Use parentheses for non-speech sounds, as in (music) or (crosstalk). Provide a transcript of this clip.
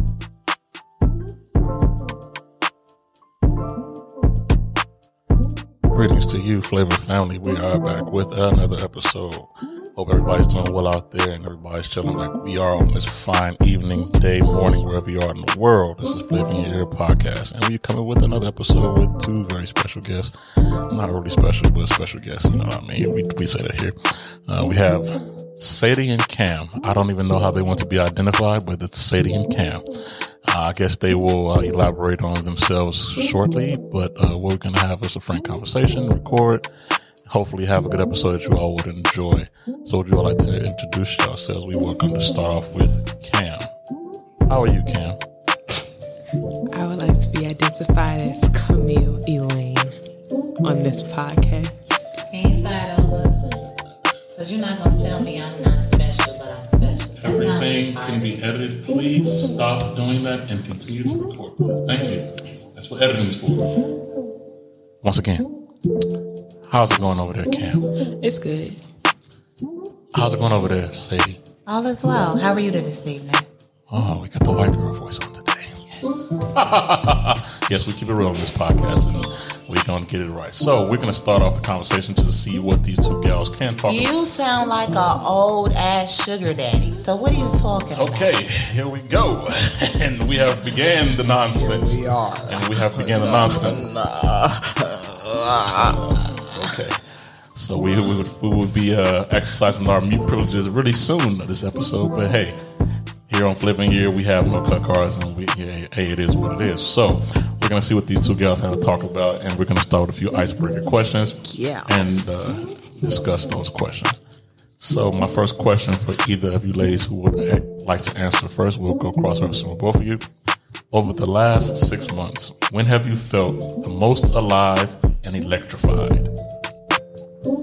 Greetings to you, Flavor Family. We are back with another episode. Hope everybody's doing well out there and everybody's chilling like we are on this fine evening, day, morning, wherever you are in the world. This is Flavor in Your Ear podcast, and we're coming with another episode with two very special guests. Not really special, but special guests. You know what I mean? We, we say that here. Uh, we have Sadie and Cam. I don't even know how they want to be identified, but it's Sadie and Cam. Uh, I guess they will uh, elaborate on themselves shortly, but uh, what we're going to have is a frank conversation, record, hopefully have a good episode that you all would enjoy. So, would you all like to introduce yourselves? We welcome to start off with Cam. How are you, Cam? I would like to be identified as Camille Elaine on this podcast. Can you start over? Because you're not going to tell me I'm not special, but I'm special. That's not Everything your can be part. edited. Please stop doing that and continue to record. please. Thank you. That's what editing is for. Once again, how's it going over there, Cam? It's good. How's it going over there, Sadie? All is well. How are you this evening? Oh, we got the white girl voice on today. (laughs) Yes. we keep it real on this podcast and we're going to get it right. So, we're going to start off the conversation to see what these two gals can talk about. You sound like an old ass sugar daddy. So what are you talking about? Okay, here we go. (laughs) and we have began the nonsense. We are. And we have began the nonsense. okay. So we, we, would, we would be uh, exercising our mute privileges really soon this episode. But hey, here on Flipping Year, we have no cut cards, and we yeah, hey, it is what it is. So we're gonna see what these two gals have to talk about, and we're gonna start with a few icebreaker questions. Yeah. and uh, discuss those questions. So my first question for either of you ladies who would eh, like to answer first, we'll go cross referencing with both of you. Over the last six months, when have you felt the most alive and electrified?